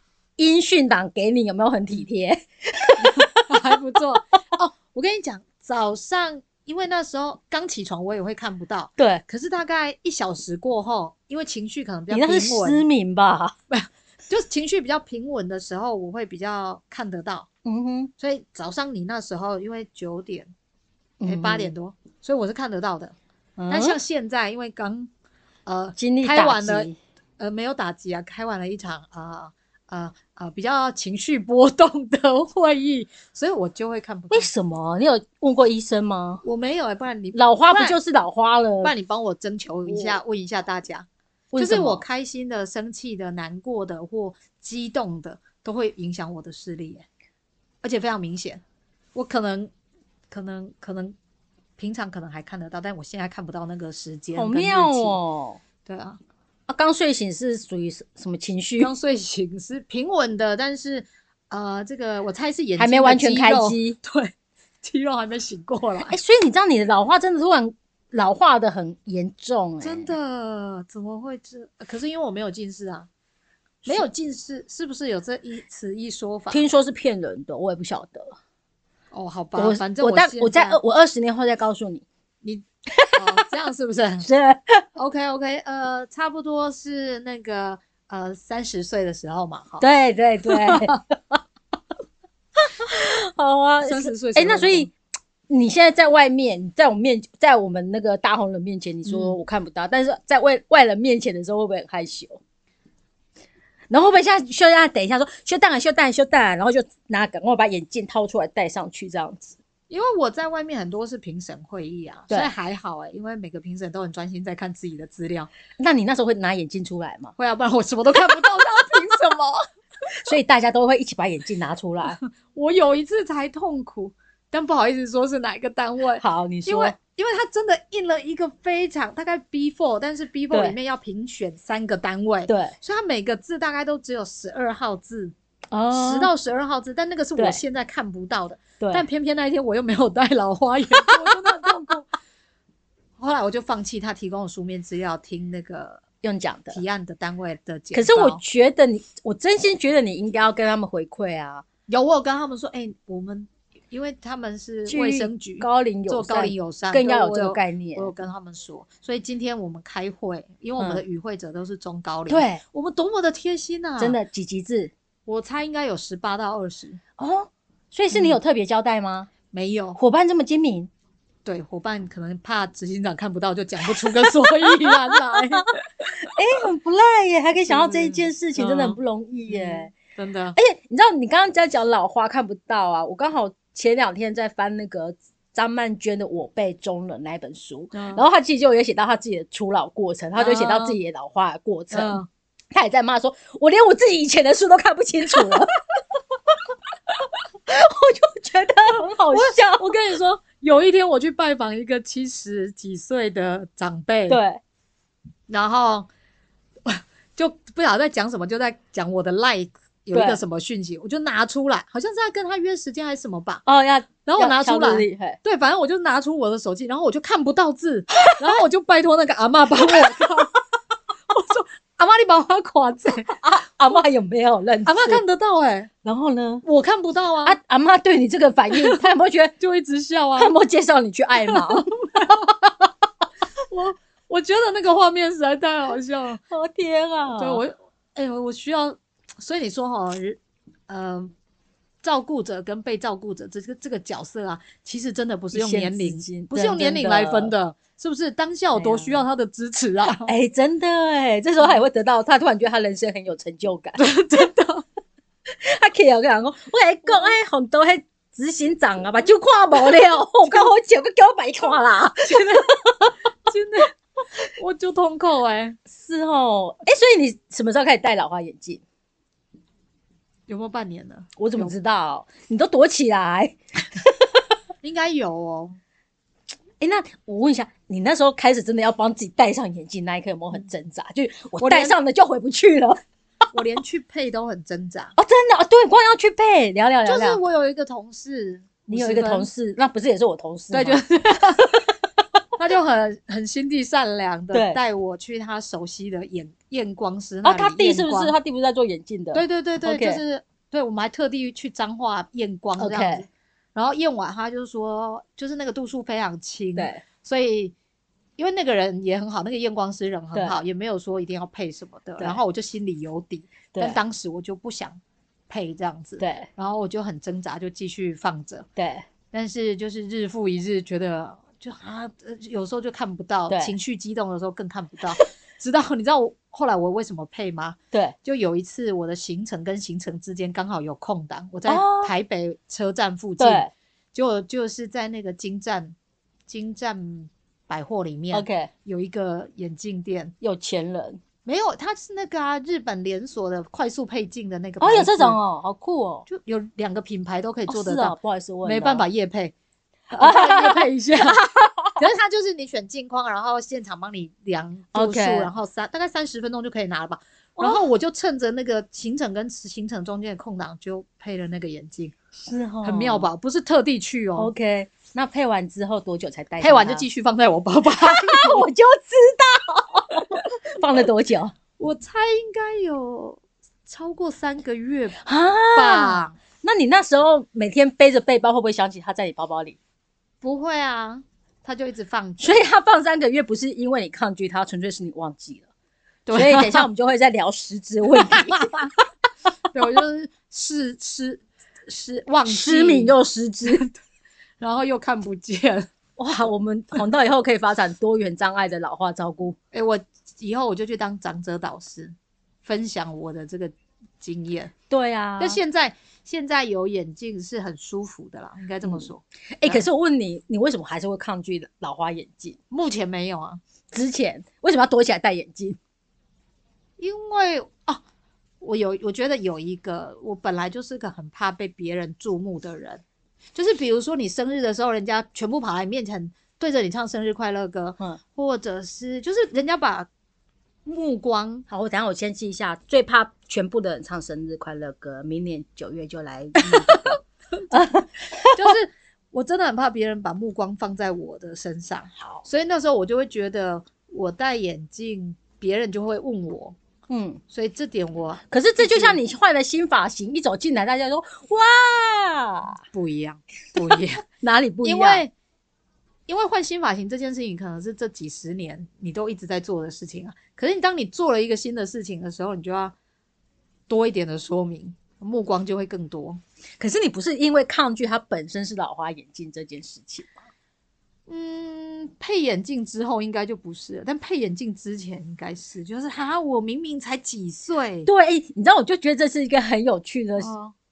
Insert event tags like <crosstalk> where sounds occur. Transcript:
音讯档给你，有没有很体贴？嗯还不错哦。我跟你讲，早上因为那时候刚起床，我也会看不到。对，可是大概一小时过后，因为情绪可能比你较那是平失稳，明吧？就是情绪比较平稳的时候，我会比较看得到。嗯哼，所以早上你那时候因为九点哎嗯八、8点多，所以我是看得到的。嗯但像现在，因为刚呃经历开打完了击呃没有打击啊，开完了一场啊啊啊比较情绪波动的会议，所以我就会看不到为。什么？你有问过医生吗？我没有哎、不然你老花不不然就是老花了不？然你帮我征求一下，问一下大家，就为什是我么开心的、生气的、难过的或激动的，都会影响我的视力、欸，而且非常明显。我可能可能可能平常可能还看得到，但我现在看不到那个时间。好妙！哦！对啊，啊，刚睡醒是属于什什么情绪？刚睡醒是平稳的，但是呃，这个我猜是眼睛还没的完全开肉，机。对，肌肉还没醒过来。哎、所以你知道你的老化真的是很老化的很严重、哎，真。的？怎么会这？可是因为我没有近视啊，没有近视，是不是有这一此一说法？听说是骗人的，我也不晓得。哦，好吧我，反正我在现我哦在 <laughs> 在二我二十年后再告诉你。 <laughs> 你、哦、这样是不是是， ？OK OK，呃，差不多是那个呃三十岁的时候嘛，哈，对对 <laughs> 对。好啊，三十岁。哎、那所以你现在在外面，在我面，在我们那个大红人面前，你说嗯我看不到，但是在外外人面前的时候，会不会很害羞？然后会不会现在秀蛋等一下说秀蛋啊秀蛋啊秀蛋啊，然后就拿赶快把眼镜掏出来戴上去这样子。因为我在外面很多是评审会议啊，对所以还好哎、因为每个评审都很专心在看自己的资料，那你那时候会拿眼镜出来吗？会啊，不然我什么都看不到，那凭什么？ <laughs> 所以大家都会一起把眼镜拿出来。我有一次才痛苦，但不好意思说是哪一个单位，好，你因说为因为他真的印了一个非常大概 B four，但是 B 对 four 里面要评选三个单位，对所以它每个字大概都只有十二号字，哦十到十二号字，但那个是对我现在看不到的，对，但偏偏那一天我又没有戴老花眼，我真的很痛苦。后来我就放弃他提供的书面资料，听那个用讲的。提案的单位的简可是报。我觉得你，我真心觉得你应该要跟他们回馈啊，有我有跟他们说，哎、我们因为他们是卫生局高龄友做善高龄友善，更要啊对有我这个概念我有跟他们说，所以今天我们开会，因为我们的与会者都是中高龄，，嗯对，我们多么的贴心啊！真，的几级制我猜应该有十八到二十，哦。所以是嗯你有特别交代吗？没有，伙伴这么精明，对伙伴可能怕执行长看不到，就讲不出个所以然来，哎、很不赖耶，还可以想到这一是件事情，真的很嗯不容易耶。真的而且你知道，你刚刚在讲老花看不到啊，我刚好前两天在翻那个张曼娟的《我辈中人》那一本书，嗯然后她其实就有写到她自己的初老过程，她就写到自己的老化的过程，嗯，他也在骂说，我连我自己以前的书都看不清楚了。 <laughs> 我就觉得很好笑，我跟你说，有一天我去拜访一个七十几岁的长辈，对，然后就不晓得在讲什么，就在讲我的 like 有一对个什么讯息，我就拿出来，好像是在跟他约时间还是什么吧。哦，要，然后我拿出来，来，对，反正我就拿出我的手机，然后我就看不到字， <laughs> 然后我就拜托那个阿嬷帮我看。我说：“阿嬷，你把我垮在，阿妈有没有认识？哦阿嬷看，得到哎、然后呢？我看不到啊，啊，阿妈对你这个反 <laughs> 应，她有没有觉得？就一直笑啊她。有没有介绍你去爱 <laughs> 猫？我我觉得那个画面实在太好笑了。我天啊对我，哎、呦，我需要，所以你说哈，人呃，照顾者跟被照顾者这个这个角色啊，其实真的不是一用线年之龄间，不是对用年真龄来的分的，是不是？当下我对多啊需要他的支持啊！哎、真的哎，这时候他也会得到，他突然觉得他人生很有成就 <laughs> 感，真的。 <laughs> 他可以有个人讲，我来讲，哎，很多迄执行长啊吧，就看无 <laughs> 了，我刚好笑，个叫我白看啦。现在现在 <laughs> 我就痛苦哎、是哦，哎、所以你什么时候开始戴老花眼镜？有没有半年了？我怎么知道？你都躲起来。应该有哦。哎、那我问一下，你那时候开始真的要帮自己戴上眼镜那一刻，有没有很挣扎？就是我嗯我戴连上了就回不去了。 <laughs> 哦，，我连去配都很挣扎 <laughs> 真的哦，对，光要去配，聊聊聊就聊。是我有一个同事，啊你有一个同事，事，那不是也是我同事吗？对，就是 <laughs> 他就很很心地善良的对带我去他熟悉的验验光师那哦，里他弟验是不是光他弟不是在做眼镜的？对对对对 OK 就是对，我们还特地去彰化验光这样 OK 子。然后验完，他就说，就是那个度数非常轻，，对所以因为那个人也很好，那个验光师人对很好，也没有说一定要配什么的。对然后我就心里有底，对但当时我就不想配这样子，对然后我就很挣扎，就继续放着。对但是就是日复一日，觉得就啊，呃有时候就看不到对，情绪激动的时候更看不到。 <laughs> 直到你知道我后来我为什么配吗？对，就有一次我的行程跟行程之间刚好有空档，我在哦台北车站附近，对就就是在那个金站金站百货里面，OK，有一个眼镜店，有钱人，没有，它是那个啊，日本连锁的快速配镜的那个。哦，有这种，哦，好酷哦。就有两个品牌都可以哦做得是到，哦不好意思问，没办法，夜配。再配一下，可是它就是你选镜框，然后现场帮你量度数 OK 哦然后三大概三十分钟就可以拿了吧。然后我就趁着那个行程跟行程中间的空档，就配了那个眼镜， <laughs> 是哦，很妙吧？不是特地去哦， ？OK，那配完之后多久才戴上它？配完就继续放在我包包。 <laughs> 那 <laughs> 我就知道 <laughs> 放了多久我猜应该有超过三个月啊？吧？那你那时候每天背着背包，会不会想起它在你包包里？不会啊，他就一直放着。所以它放三个月，不是因为你抗拒它，纯粹是你忘记了。对所以等一下我们就会再聊失职问 <laughs> 题， <laughs> 对，我就是失失失忘记失明，又失职。然后又看不见。哇，我们红到以后可以发展多元障碍的老化照顾。哎、我以后我就去当长者导师，分享我的这个经验。对啊那、现在现在有眼镜是很舒服的啦，应该这么说。哎、可是我问你，你为什么还是会抗拒老花眼镜？目前没有啊，之前为什么要躲起来戴眼镜？因为哦，我有我觉得有一个，我本来就是个很怕被别人注目的人，就是比如说你生日的时候，人家全部跑来你面前对着你唱生日快乐歌，嗯，或者是就是人家把目光好，我等一下我先记一下，最怕全部的人唱生日快乐歌，明年九月就来那个。就是我真的很怕别人把目光放在我的身 <laughs> 上，好，所以那时候我就会觉得我戴眼镜，别人就会问我， <laughs> 嗯，所以这点我可是这就像你换了新发型，一走进来大家说哇，不一样， <laughs> 不一样，哪里不一样？因为因为换新发型这件事情，可能是这几十年你都一直在做的事情啊。可是你当你做了一个新的事情的时候，你就要多一点的说明，目光就会更多。可是你不是因为抗拒它本身是老花眼镜这件事情吗，嗯，配眼镜之后应该就不是了，但配眼镜之前应该是，就是哈，我明明才几岁，对，哎你知道我就觉得这是一个很有趣的哦